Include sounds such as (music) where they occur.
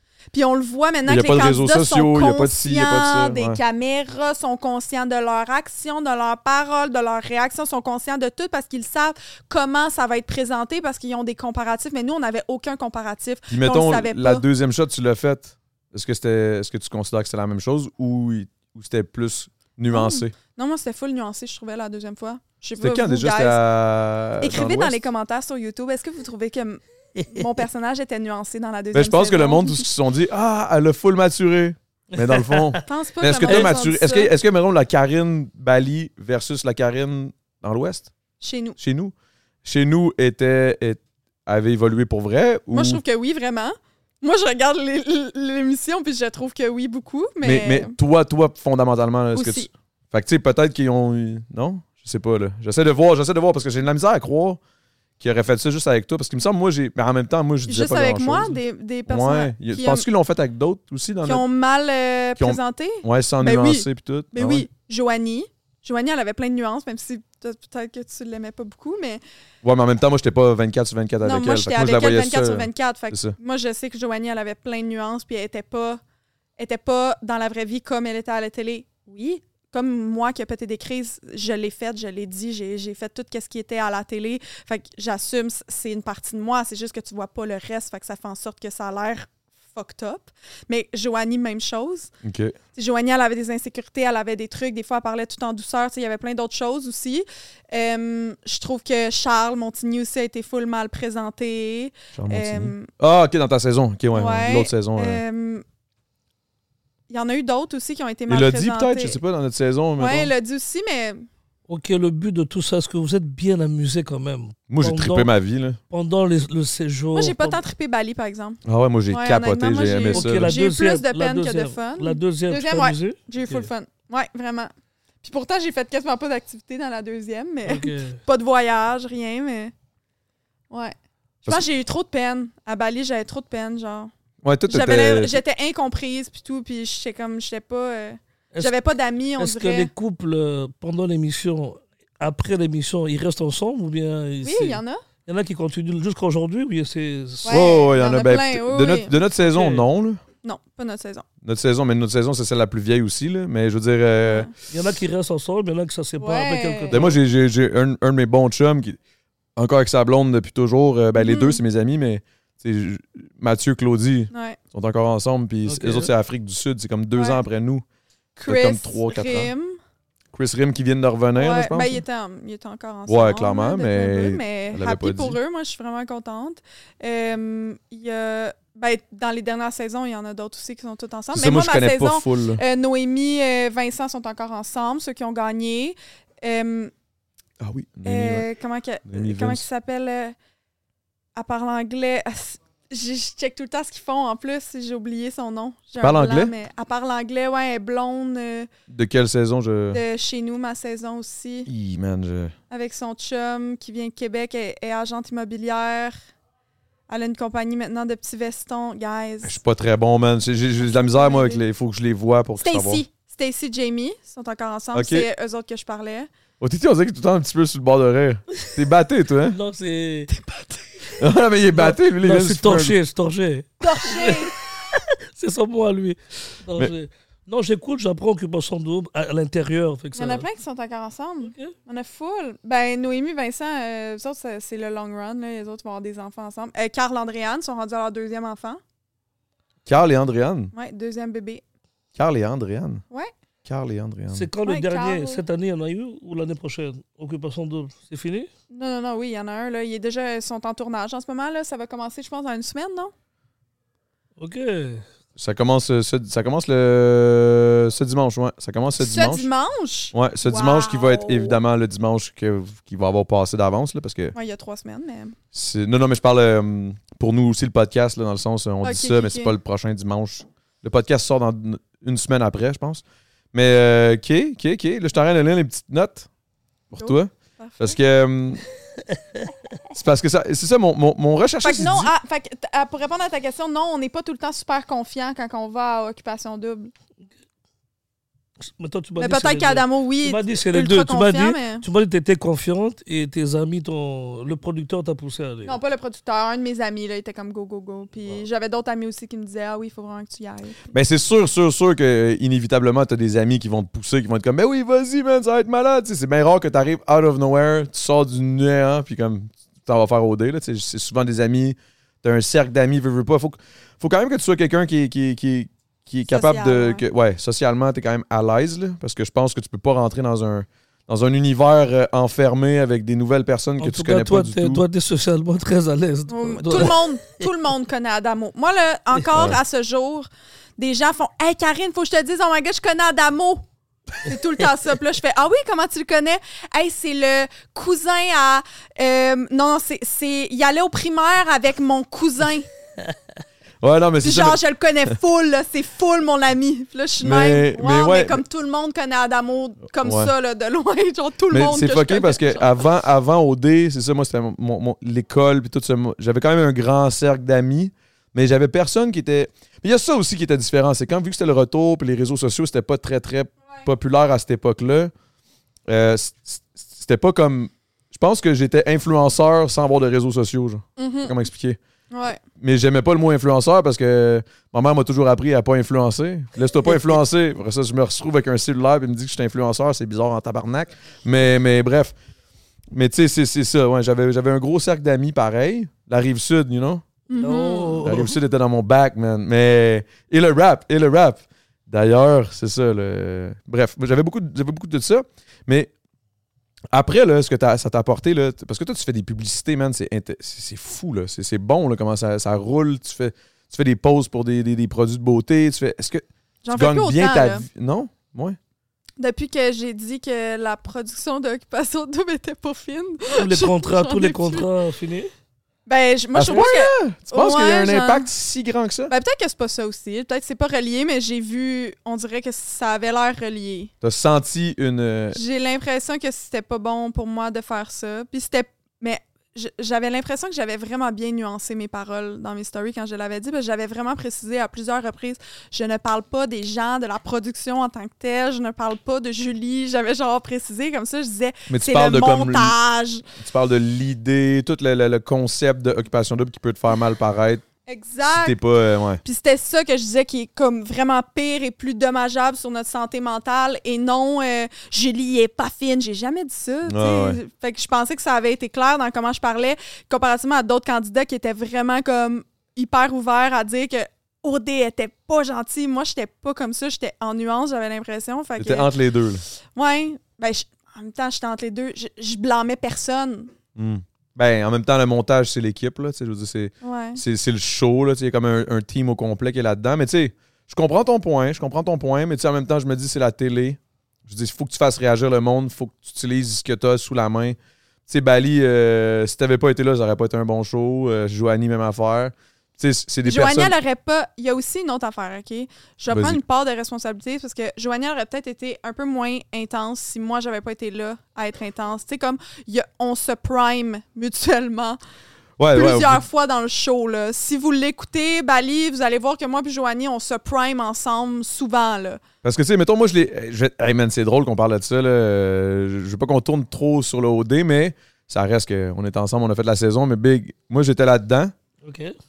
Puis on le voit maintenant Il y a que pas les de réseaux candidats sociaux, sont il y a pas de ci, il y a pas de ça, conscients des ouais. caméras, sont conscients de leurs actions, de leurs paroles, de leurs réactions, sont conscients de tout parce qu'ils savent comment ça va être présenté, parce qu'ils ont des comparatifs. Mais nous, on n'avait aucun comparatif. puis on mettons, le savait la pas. deuxième shot, tu l'as faite. Est-ce que c'était, est-ce que tu considères que c'est la même chose ou, il- ou c'était plus nuancé? Non, moi, c'était full nuancé, je trouvais, la deuxième fois. Je sais C'était pas, quand vous, déjà? C'était guys. à- Écrivez dans l'Ouest? les commentaires sur YouTube, est-ce que vous trouvez que (laughs) m- mon personnage était nuancé dans la deuxième Mais Ben, je pense que le saison? monde, tous se sont dit, ah, elle a full maturé. Mais dans (laughs) le fond, Je pense pas mais est-ce que le t'as monde maturé? dit Est-ce que, ça est-ce que, mettons, la Karine Bali versus la Karine dans l'Ouest, Chez nous. chez nous, chez nous, était, est- avait évolué pour vrai? Ou... Moi, je trouve que oui, vraiment. Moi, je regarde les- l'émission, puis je trouve que oui, beaucoup, mais... Mais, mais toi, toi, fondamentalement, là, est-ce que Aussi. tu. Fait que tu sais, peut-être qu'ils ont. eu- Non? Je sais pas, là. J'essaie de voir, j'essaie de voir parce que j'ai de la misère à croire qu'ils auraient fait ça juste avec toi. Parce qu'il me semble, moi, j'ai. Mais en même temps, moi, je disais Juste pas avec grand-chose, moi, là. des, des personnes Ouais. Y- qui, Penses-tu ont, qu'ils l'ont fait avec d'autres aussi dans qui ont mal euh, qui ont- présenté. le. Ouais, sans Ben oui. nuancer puis tout. Mais Ah ouais. oui, Joanie. Joanie, elle avait plein de nuances, même si peut- peut-être que tu l'aimais pas beaucoup, mais... Ouais, mais en même temps, moi, j'étais pas 24 sur 24 non, avec moi, elle. Fait j'étais que moi, avec je la elle voyais 24 ça. sur 24. Fait que C'est ça. moi, je sais que Joanie, elle avait plein de nuances, puis elle était pas, elle était pas dans la vraie vie comme elle était à la télé. Oui, comme moi qui a pété des crises, je l'ai faite, je l'ai dit, j'ai j'ai fait tout ce qui était à la télé. Fait que j'assume, c- c'est une partie de moi, c'est juste que tu vois pas le reste, fait que ça fait en sorte que ça a l'air fucked up. Mais Joanie, même chose. OK. T'sais, Joanie, elle avait des insécurités, elle avait des trucs. Des fois, elle parlait tout en douceur. T'sais, Il y avait plein d'autres choses aussi. Euh, je trouve que Charles Montigny aussi a été full mal présenté. Charles Montigny. Euh, Ah, OK, dans ta saison. OK, ouais. ouais, ouais, L'autre saison. ouais. euh, Il y en a eu d'autres aussi qui ont été mal Il l'a dit présentés. peut-être, je sais pas, dans notre saison. mettons. Ouais, il l'a dit aussi, mais Ok, le but de tout ça, est-ce que vous êtes bien amusé quand même Moi, j'ai Pendant- trippé ma vie, là. pendant les- le séjour moi, j'ai pas pendant- tant trippé Bali, par exemple. Ah ouais, moi, j'ai Ouais, capoté, honnêtement, moi, j'ai aimé j'ai- ça. Ok, là. la J'ai eu plus deuxième- de peine la que de deuxième. fun. La deuxième, tu t'es Deuxième, ouais. (laughs) amusé J'ai eu full Ok. fun. Ouais, vraiment. Puis pourtant, j'ai fait quasiment pas d'activité dans la deuxième, mais Ok. (laughs) pas de voyage, rien, mais. Ouais. Je Parce pense que j'ai eu trop de peine. À Bali, j'avais trop de peine, genre. Ouais, tout J'avais l'air- était... J'étais incomprise, puis tout, puis j'étais comme, j'étais pas. euh, Est-ce- J'avais pas d'amis, on Est-ce que les dirait. couples, euh, pendant l'émission, après l'émission, ils restent ensemble ou bien ils- Oui, c'est- il y en a. il y en a qui continuent jusqu'à aujourd'hui ou bien c'est. Ouais, Oh, il il y en a ben, plein, peut- oui, de, oui. notre, de notre saison, Ok. non. là. Non, pas notre saison. Notre saison, mais notre saison, c'est celle la plus vieille aussi. Là. Mais je veux dire, euh, Il y en a qui restent ensemble, il y en a qui ça sépare après Ouais. quelques ben, temps. moi, j'ai- j'ai j'ai un, un de mes bons chums qui, encore avec sa blonde depuis toujours. euh, ben, les Mhm. deux, c'est mes amis, mais c'est j- Mathieu, Claudie Ouais. sont encore ensemble. Puis Ok. les autres, c'est Afrique du Sud. C'est comme deux Ouais. ans après nous. Chris, comme trois, quatre ans. Rim. Chris Rim qui vient de revenir, là, je Ouais, pense. ben, là. il, était en- il était encore ensemble. là, clairement, depuis un mais peu, mais elle l'avait happy pas pour dit. eux, moi, je suis vraiment contente. Euh, il y a- ben, dans les dernières saisons, il y en a d'autres aussi qui sont tous ensemble. C'est mais ça, moi, je ma connais saison, pas full. là. euh, Noémie et Vincent sont encore ensemble, ceux qui ont gagné. Euh, Ah oui. Noémie, ouais. euh, comment que- Noémie comment Vince. il s'appelle euh, À part l'anglais. Ah, c- Je je check tout le temps ce qu'ils font en plus, j'ai oublié son nom. J'ai un Parle blanc, anglais? mais à part l'anglais, ouais, elle est blonde euh, De quelle saison je. de chez nous, ma saison aussi. Hi, man, je- avec son chum qui vient de Québec, elle est agente immobilière. Elle a une compagnie maintenant de petits vestons, guys. je suis pas très bon, man. J'ai j'ai- j'ai de la misère, moi, avec les. Il faut que je les vois pour que je sache. Stacy. Stacy et Jamie sont encore ensemble. Ok. C'est eux autres que je parlais. Au Oh, Titi, on dirait que t'es tout le temps un petit peu sur le bord de rire. T'es batté, toi, hein? (laughs) Non, c'est. Ah, non, mais il est batté, lui, les Non, gars, c'est c'est pas un- torché, c'est torché. Torché! (laughs) C'est son mot à lui. Non, Mais- j'ai- non, j'écoute, j'apprends occupation double à, à l'intérieur. fait que Il y en ça- a plein qui sont encore ensemble. Ok. On a full. Ben, Noémie, Vincent, euh, eux autres, c'est- c'est le long run. Là. Les autres vont avoir des enfants ensemble. Euh, Carl Andréane sont rendus à leur deuxième enfant. Carl et Andréane. Ouais, deuxième bébé. Carl et Andréane. Ouais. Carl et Andréane. C'est quand Ouais, le dernier Carl. Cette année, il y en a eu ou l'année prochaine Occupation double. C'est fini Non, non, non, oui, il y en a un. Là. Il est déjà, ils sont en tournage en ce moment. Là. Ça va commencer, je pense, dans une semaine, non? Ok. Ça commence, euh, ce, ça commence le, ce dimanche, ouais. Ça commence ce dimanche. Ce dimanche? Ouais, ce dimanche qui va être Wow. évidemment le dimanche que, qui va avoir passé d'avance, là, parce que Ouais, il y a trois semaines, mais. c'est. Non, non, mais je parle euh, pour nous aussi le podcast, là, dans le sens, euh, on Ok, dit ça, ok, mais c'est ok. pas le prochain dimanche. Le podcast sort dans une- une semaine après, je pense. Mais, euh, ok, ok, ok. Là, je t'arrête de lire les petites notes pour Go. toi. Parfait. Parce que. euh, (laughs) c'est parce que ça. C'est ça, mon, mon, mon recherche. Fait que non, ah, fait que t- ah, pour répondre à ta question, non, on n'est pas tout le temps super confiant quand on va à Occupation Double. Mais toi, tu m'as Mais dit c'est peut-être les deux. qu'Adamo, Tu oui, m'as dit c'est les deux. ultra Tu m'as confiant, dit. mais... Tu m'as dit que tu étais confiante et tes amis, t'ont- le producteur t'a poussé à aller. Non, pas le producteur. Un de mes amis, là, il était comme go, go, go. Puis j'avais d'autres amis aussi qui me disaient, ah oui, il faut vraiment que tu y ailles. Ben, c'est sûr, sûr, sûr que euh, inévitablement, t'as des amis qui vont te pousser, qui vont être comme, ben oui, vas-y, man, ça va être malade. Tu sais, c'est bien rare que t'arrives out of nowhere, tu sors du néant, puis comme, t'en vas faire au dé. là. Tu sais, C'est souvent des amis, t'as un cercle d'amis, veux, veux pas. Faut, que- faut quand même que tu sois quelqu'un qui, qui, qui, qui est capable Social, de. que- ouais, socialement, t'es quand même à l'aise, là, parce que je pense que tu peux pas rentrer dans un. Dans un univers euh, enfermé avec des nouvelles personnes En que tout tu cas, connais toi, pas du t'es- tout. Toi, t'es socialement très à l'aise. Hum, Tout Toi- le monde, (laughs) tout le monde connaît Adamo. Moi, là, encore Ouais. à ce jour, des gens font Hey Karine, faut que je te dise, oh my god, je connais Adamo. C'est tout le temps ça. Puis là, je fais Ah oui, comment tu le connais? Hey, c'est le cousin à. euh, non, non, c'est. c'est- Il allait au primaire avec mon cousin. Ouais, non, mais (laughs) c'est Puis ça, genre, je le connais full, là. C'est full, mon ami. Puis là, je suis de Mais- même. Wow, mais mais, ouais. comme tout le monde connaît Adamo, comme Ouais. ça, là, de loin. (laughs) Genre, tout le Mais monde. c'est que je fucké parce connais, que avant, avant au D, c'est ça, moi, c'était mon- mon- mon- l'école, puis tout ça. moi, J'avais quand même un grand cercle d'amis, mais j'avais personne qui était. Mais il y a ça aussi qui était différent. C'est quand, vu que c'était le retour, puis les réseaux sociaux, c'était pas très, très populaire à cette époque-là, euh, c- c- c'était pas comme. Je pense que j'étais influenceur sans avoir de réseaux sociaux, genre. genre. Mhm. Comment expliquer? Ouais. Mais j'aimais pas le mot influenceur parce que ma mère m'a toujours appris à pas influencer. Laisse-toi pas influencer. Après ça, je me retrouve avec un cellulaire et me dit que je suis influenceur. C'est bizarre en tabarnak. Mais, mais bref. Mais tu sais, c'est- c'est ça. Ouais, J'avais j'avais un gros cercle d'amis pareil. La rive sud, you know? Mhm. (laughs) Non. La rive sud était dans mon bac, man. Mais. Et le rap, et le rap. D'ailleurs, c'est ça. Le... Bref, moi, j'avais beaucoup, de- j'avais beaucoup de ça. Mais après, là, ce que t'as- ça t'a apporté, là, t- parce que toi, tu fais des publicités, man, c'est inté- c'est c'est fou, là. C'est c'est bon, là, comment ça, ça roule. Tu fais, tu fais des pauses pour des, des- des produits de beauté. Tu fais. Est-ce que J'en tu fais plus gagnes autant. bien ta là. vie? Non? Ouais. Depuis que j'ai dit que la production d'Occupation Double était pas fine, Tous les contrats, j'en tous ai les plus. contrats finis. ben, je- moi, À je ce trouve que. Tu penses Ouais, qu'il y a un genre- impact si grand que ça? Ben, peut-être que c'est pas ça aussi. Peut-être que c'est pas relié, mais j'ai vu. On dirait que ça avait l'air relié. T'as senti une. euh, J'ai l'impression que c'était pas bon pour moi de faire ça. Puis c'était. Mais je- j'avais l'impression que j'avais vraiment bien nuancé mes paroles dans mes stories quand je l'avais dit, parce que j'avais vraiment précisé à plusieurs reprises, je ne parle pas des gens, de la production en tant que telle, je ne parle pas de Julie, j'avais genre précisé comme ça, je disais, Mais tu c'est parles, le de comme, montage. tu parles de l'idée, tout le, le- le concept d'occupation double qui peut te faire mal paraître. Si Exact. t'es pas. euh, ouais. Puis c'était ça que je disais qui est comme vraiment pire et plus dommageable sur notre santé mentale. Et non, euh, Julie est pas fine. J'ai jamais dit ça. tu sais. Ah Ouais, Fait que je pensais que ça avait été clair dans comment je parlais, comparativement à d'autres candidats qui étaient vraiment comme hyper ouverts à dire que OD était pas gentil. Moi, j'étais pas comme ça. J'étais en nuance, j'avais l'impression. Fait que, T'étais entre les deux. là. ouais, ben, je- en même temps, j'étais entre les deux. Je, je blâmais personne. Mm. Ben, en même temps, le montage, c'est l'équipe. là, tu sais, je veux dire, C'est Ouais. c'est- c'est le show. là, tu sais, Il y a comme un, un team au complet qui est là-dedans. Mais tu sais, je comprends ton point. Je comprends ton point. Mais tu sais, en même temps, je me dis, c'est la télé. Je dis, il faut que tu fasses réagir le monde. faut que tu utilises ce que tu as sous la main. Tu sais, Bali, euh, si t'avais pas été là, ça aurait pas été un bon show. Euh, Joanie, même affaire. Tu sais, c'est des Joanie, personnes. elle aurait pas. Il y a aussi une autre affaire, OK? Je vais Vas-y. prendre une part de responsabilité parce que Joanie elle aurait peut-être été un peu moins intense si moi, j'avais pas été là à être intense. Tu sais, comme il y a- on se prime mutuellement Ah, Ouais, ouais, plusieurs vous- fois dans le show. Là. Si vous l'écoutez, Bali, vous allez voir que moi et Joanie, on se prime ensemble souvent. Là. Parce que, tu sais, mettons, moi, je l'ai. euh, je vais- Hey, man, c'est drôle qu'on parle de ça. Là. Euh, Je je veux pas qu'on tourne trop sur le OD, mais ça reste qu'on est ensemble, on a fait la saison. Mais Big, moi, j'étais là-dedans. Ok.